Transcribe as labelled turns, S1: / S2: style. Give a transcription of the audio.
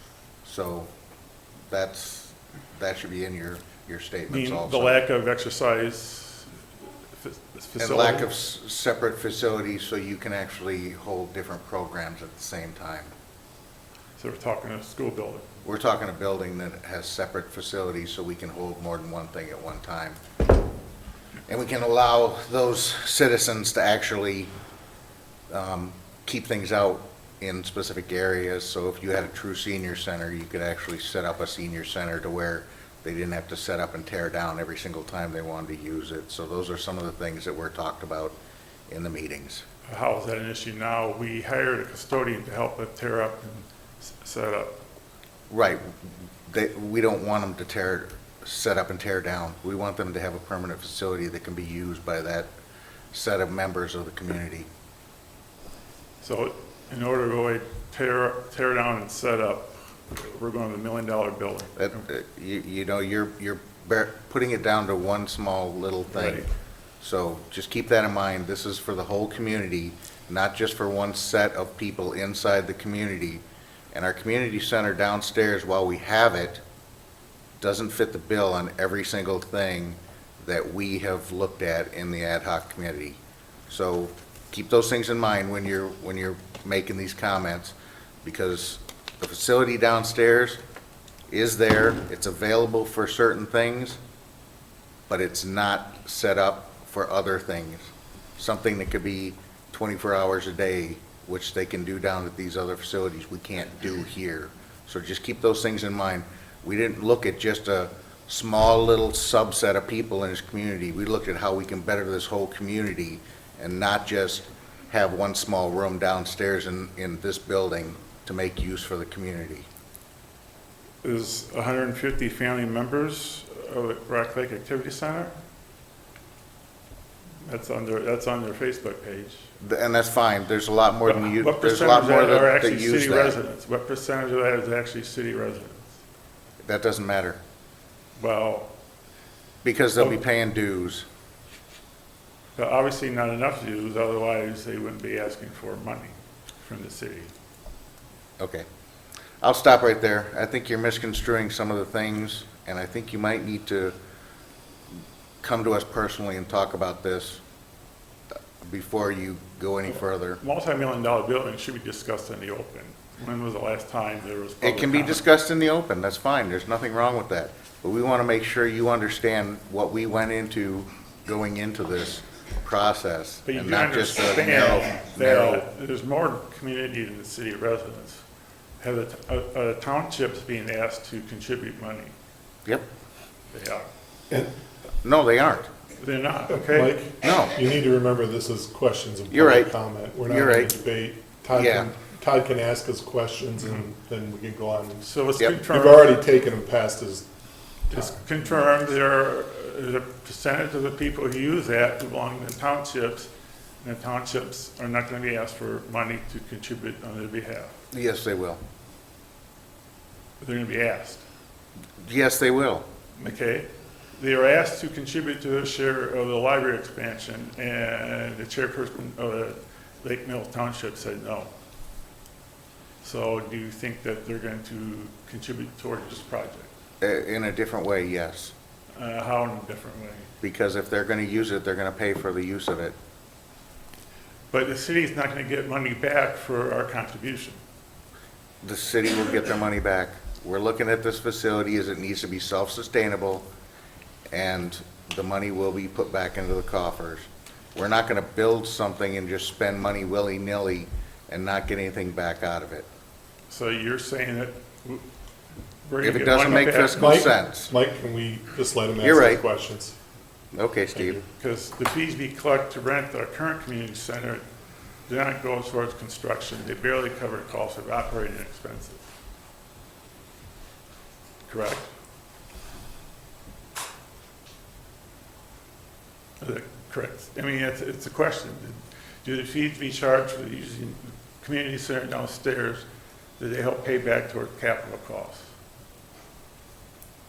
S1: So that's, that should be in your, your statements
S2: The, the
S1: also.
S2: lack of exercise fa- facility.
S1: And lack of s- separate facilities so you can actually hold different programs at the same time.
S2: So we're talking a school building.
S1: We're talking a building that has separate facilities so we can hold more than one thing at one time. And we can allow those citizens to actually um, keep things out in specific areas. So if you had a true senior center, you could actually set up a senior center to where they didn't have to set up and tear down every single time they wanted to use it. So those are some of the things that were talked about in the meetings.
S2: How is that an issue now? We hired a custodian to help us tear up and s- set up.
S1: Right. They, we don't want them to tear, set up and tear down. We want them to have a permanent facility that can be used by that set of members of the community.
S2: So in order to avoid tear, tear down and set up, we're going to the million dollar building.
S1: That, that- you, you know, you're, you're bar- putting it down to one small little thing.
S2: Right.
S1: So just keep that in mind. This is for the whole community, not just for one set of people inside the community. And our community center downstairs, while we have it, doesn't fit the bill on every single thing that we have looked at in the ad hoc committee. So keep those things in mind when you're, when you're making these comments, because the facility downstairs is there, it's available for certain things, but it's not set up for other things. Something that could be 24 hours a day, which they can do down at these other facilities, we can't do here. So just keep those things in mind. We didn't look at just a small little subset of people in this community. We looked at how we can better this whole community and not just have one small room downstairs in, in this building to make use for the community.
S2: There's 150 family members of the Rock Lake Activity Center. That's on their, that's on their Facebook page.
S1: Th- And that's fine, there's a lot more than you,
S2: What
S1: there's a
S2: percentage
S1: lot
S2: of
S1: more
S2: that are
S1: that that
S2: actually
S1: use
S2: city
S1: that.
S2: residents? What percentage of that is actually city residents?
S1: That doesn't matter,
S2: Well,
S1: because
S2: Oh.
S1: they'll be paying dues.
S2: But obviously not enough dues, otherwise they wouldn't be asking for money from the city.
S1: Okay. I'll stop right there. I think you're misconstruing some of the things, and I think you might need to come to us personally and talk about this before you go any further.
S2: Multi-million dollar buildings should be discussed in the open. When was the last time there was public
S1: It can be
S2: comment?
S1: discussed in the open, that's fine, there's nothing wrong with that. But we want to make sure you understand what we went into going into this process.
S2: But you
S1: and
S2: do
S1: not just a
S2: understand
S1: narrow- narrow-
S2: that there's more community than the city residents. Have the, t- uh, uh, townships being asked to contribute money?
S1: Yep.
S2: They are.
S3: And
S1: No, they aren't.
S2: They're not,
S3: Mike,
S2: okay?
S1: No.
S3: you need to remember this is questions and
S1: You're
S3: public
S1: right.
S3: comment. We're not
S1: You're
S3: in a
S1: right.
S3: debate. Todd
S1: Yeah.
S3: can, Todd can ask us questions and then we can go on.
S2: So let's
S1: Yep.
S2: confirm.
S3: You've already taken him past his,
S1: Uh,
S2: It's confirmed there, uh, the percentage of the people who use that belong to townships, and the townships are not gonna be asked for money to contribute on their behalf.
S1: Yes, they will.
S2: They're gonna be asked,
S1: Yes, they will.
S2: okay? They are asked to contribute to their share of the library expansion, and the chairperson of the Lake Mills Township said no. So do you think that they're going to contribute towards this project?
S1: Uh, In a different way, yes.
S2: Uh, how in a different way?
S1: Because if they're going to use it, they're going to pay for the use of it.
S2: But the city's not gonna get money back for our contribution.
S1: The city will get their money back. We're looking at this facility as it needs to be self-sustainable, and the money will be put back into the coffers. We're not going to build something and just spend money willy-nilly and not get anything back out of it.
S2: So you're saying that w- we're
S1: If
S2: gonna
S1: it
S2: get
S1: doesn't
S2: money
S1: make
S2: back?
S1: fiscal
S3: Mike,
S1: sense.
S3: Mike, can we just let him
S1: You're
S3: ask
S1: right.
S3: his questions?
S1: Okay, Steve?
S2: Because the fees we collect to rent our current community center, do not go towards construction. They barely cover costs of operating expenses. Correct? Is that Correct. I mean, it's, it's a question. Do the fees we charge for using the community center downstairs, do they help pay back toward capital costs?